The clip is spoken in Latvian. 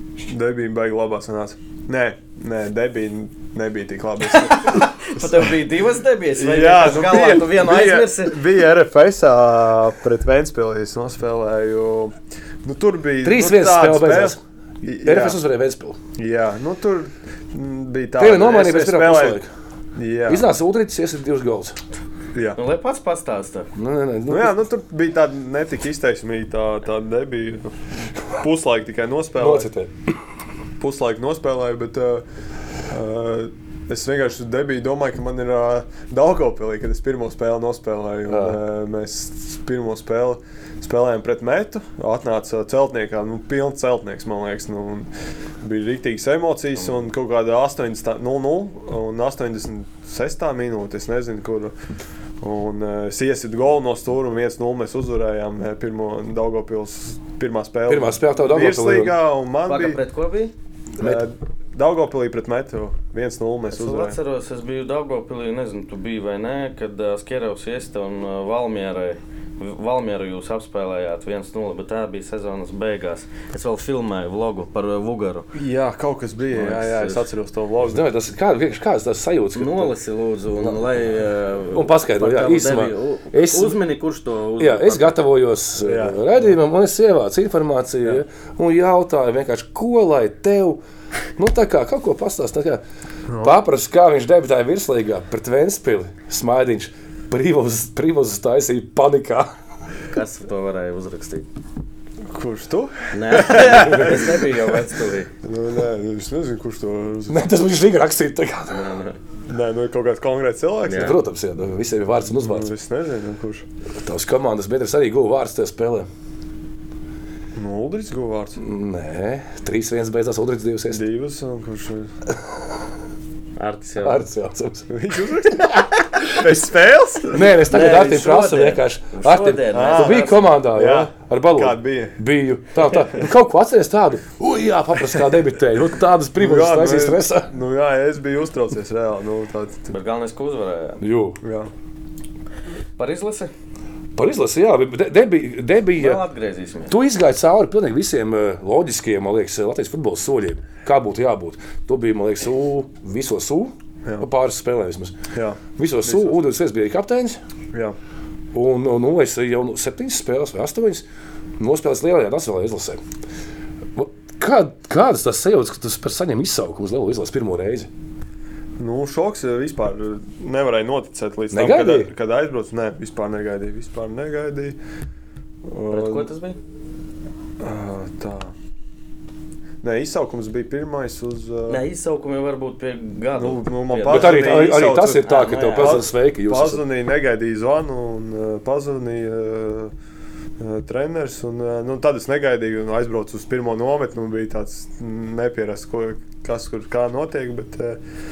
debīna baigi labā sanāca. Nē, nē debīna nebija tik labi. Es, Pat tev bija divas debesis, vai Jā, nu vienkārši galā tu vienu aizmirsi? Bija RFS pret Vēnspilsnu nospēlēju. Nu, tur bija Trīs nu, viens spēle tāda beidzās. RFS uzvarēja Vēstpili. Jā, nu tur mm, bija tā Tevi nomainīja pēc pirmā puslaika. Jā, Iznāca Udrichs, iesit divus gols. jā. Nu, lai pats pastāsta. Nu, nē, nē, nu, Nu, jā, nu, tur bija tāda netika izteiksmīga. Tā, tā nebija. Puslaika tikai nospēlēja. nocitē. Puslaika nospēlēja, bet uh, uh, es vienkārši tur debiju, domāju, ka man ir uh, Daugopilī, kad es pirmo spēli nospēlēju. Un, uh, Jā. mēs pirmo spēli spēlējām pret metu. Atnāca celtniekā, nu, pilns celtnieks, man liekas. Nu, un bija rīktīgas emocijas, un kaut kāda 80,00 un 86. minūte, es nezinu, kur. Un uh, es iesitu golu no stūra, un 1-0 mēs uzvarējām eh, pirmo Daugopils pirmā spēli. Pirmā spēle tev Daugavpilī, Virslīgā, un man Paga, bija pret ko bija? eh, Daugavpilī pret metu 1-0 mēs Es vēl uzvarējām. atceros, es biju Dārgopilī, nezinu, tu biji vai nē, kad uh, Skerovs iesta un uh, Valmierai. Valmieru jūs apspēlējāt 1-0, bet tā bija sezonas beigās. Es vēl filmēju vlogu par uh, Vugaru. Jā, kaut kas bija. Jā, jā, Nu, es atceros to vlogu. Es domāju, tas ir kā, vienkārši kāds tas sajūts. Nu, ka- Nolasi, lūdzu, un, lai, uh, Nu, Un paskaidro, par jā, tavu īsumā. debiju. U- Es- Uzmini, kurš to Jā, uzmini. es gatavojos Jā. jā. redzējumam, un es ievācu informāciju. Jā. Un jautāju, vienkārši, ko lai tev nu, tā kā kaut ko pastāstītu. Nu. Paprasu, kā viņš debitēja virslīgā pret Vēnspili. Smaidīņš privāzi taisīja panikā. Kas to varēja uzrakstīt? Kurš tu? Nē, es nebiju jau vecstulī. Nu, nē, es nezinu, kurš to uzzīmēja. Ne, tas viņš bija rakstījis. tā kā. nu, Nē, nu, kaut kāds konkrēts cilvēks. Jā. Protams, jā, visiem ir vārds un uzvārds. Nu, Es nezinu, kurš. Tavs komandas biedrs arī guva vārds tajā spēlē. Nu, Udrichs guva vārds. Nē, 3-1 beidzās Udrichs 2-1. Divas, un kurš Artis jau. Vārds jāatceras. viņš uzrakstīja? Pēc spēles? Nē, es tagad Nē, Artiņu viņš prasu šodien. vienkārši. Viņš Artiņ, šodien, nē, tu biji prasa. komandā, jā, Jā. ar balonu. Kāda bija? Biju. Tā, tā. Nu, kaut ko atceries tādu. Ui, jā, paprasti kā debitēji. Nu, tādas privātas nu, taisīs es- stresā. Nu, jā, es biju uztraucies reāli. Nu, tāds, t- Bet galvenais, ka uzvarējām. Jū. jā. Par izlasi Par izlasi, jā, bet de- debi- vēl debija. atgriezīsimies. Tu izgāji cauri pilnīgi visiem eh, loģiskiem, man liekas, Latvijas futbola soļiem. Kā būtu jābūt? Tu biji, man liekas, U, visos U, Jā. nu, pāris spēlēm vismaz. Jā, Visos U, U21 bija kapteinis. jā. Un, un, un es jau nu, septiņas spēles vai astoņas nospēlēju lielajā nacionālajā izlasē. Nu, Kā, kādas tas sajūtas, ka tu par- saņem izsaukumu uz lielo izlasi pirmo reizi? Nu, šoks eh, vispār eh, nevarēja noticēt līdz tam, kad, Negaidīji? kad aizbraucu. Nē, vispār negaidīju. Vispār negaidīju. Pret ko Un, tas bija? ā, tā. Nē, izsaukums bija pirmais uz. eh, Nē, izsaukumi var būt pie gada. Nu, nu, man Pie- patīk. Bet arī, arī, arī izsaucu- tas ir tā, ka Ā, tev jā. pazudīs Nu, sveiki. Jūs esat Pazvanīja, negaidīja zvanu, un uh, pazvanīja uh, uh, treneris. Un, uh, nu, tad es negaidīju, un aizbraucu uz pirmo nometni. un Bija tāds nepierasts, ko- kas tur kā notiek. Bet, uh,